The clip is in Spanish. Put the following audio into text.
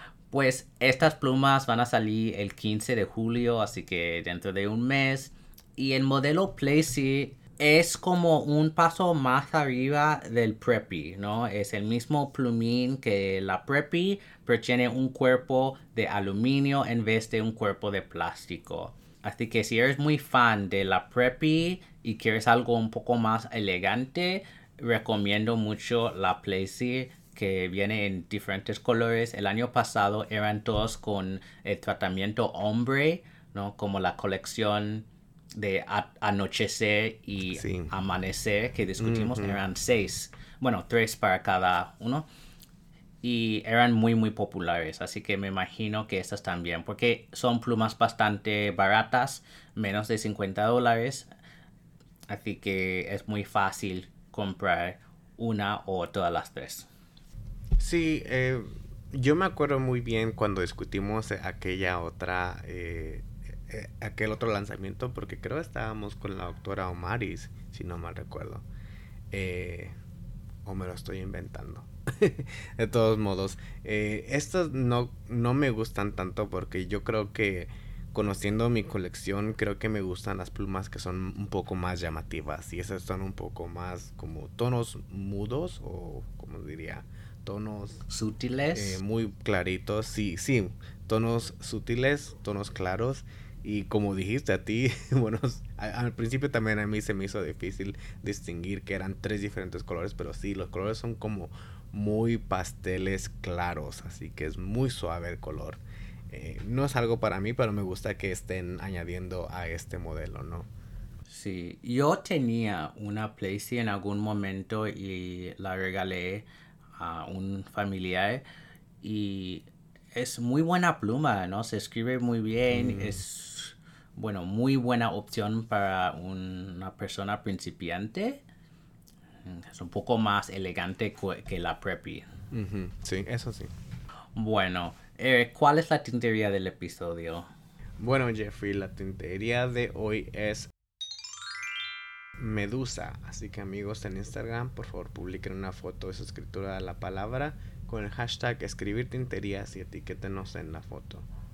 Pues estas plumas van a salir el 15 de julio, así que dentro de un mes. Y el modelo Placy es como un paso más arriba del Preppy, ¿no? Es el mismo plumín que la Preppy, pero tiene un cuerpo de aluminio en vez de un cuerpo de plástico. Así que si eres muy fan de la Preppy y quieres algo un poco más elegante, recomiendo mucho la Placy que viene en diferentes colores. El año pasado eran todos con el tratamiento hombre, ¿no? Como la colección de anochecer y amanecer que discutimos eran seis. Bueno, tres para cada uno. Y eran muy, muy populares. Así que me imagino que estas también. Porque son plumas bastante baratas. Menos de 50 dólares. Así que es muy fácil comprar una o todas las tres. Sí, eh, yo me acuerdo muy bien cuando discutimos aquella otra eh, eh, aquel otro lanzamiento porque creo que estábamos con la doctora Omaris, si no mal recuerdo. Eh, o me lo estoy inventando. de todos modos, eh, estos no, no me gustan tanto porque yo creo que conociendo mi colección, creo que me gustan las plumas que son un poco más llamativas y esas son un poco más como tonos mudos o como diría, tonos sutiles. muy claritos, sí, sí, tonos sutiles, tonos claros y como dijiste a ti, bueno, al principio también a mí se me hizo difícil distinguir que eran tres diferentes colores, pero sí, los colores son como muy pasteles claros, así que es muy suave el color. Eh, no es algo para mí, pero me gusta que estén añadiendo a este modelo, ¿no? Sí, yo tenía una Playsee en algún momento y la regalé a un familiar y es muy buena pluma, ¿no? Se escribe muy bien, mm. es bueno, muy buena opción para una persona principiante. Es un poco más elegante que la Preppy. Sí, eso sí. Bueno, eh, ¿cuál es la tintería del episodio? Bueno, Jeffrey, la tintería de hoy es Medusa. Así que amigos en Instagram, por favor publiquen una foto de su escritura de la palabra con el hashtag escribir tinterías y etiquétenos en la foto.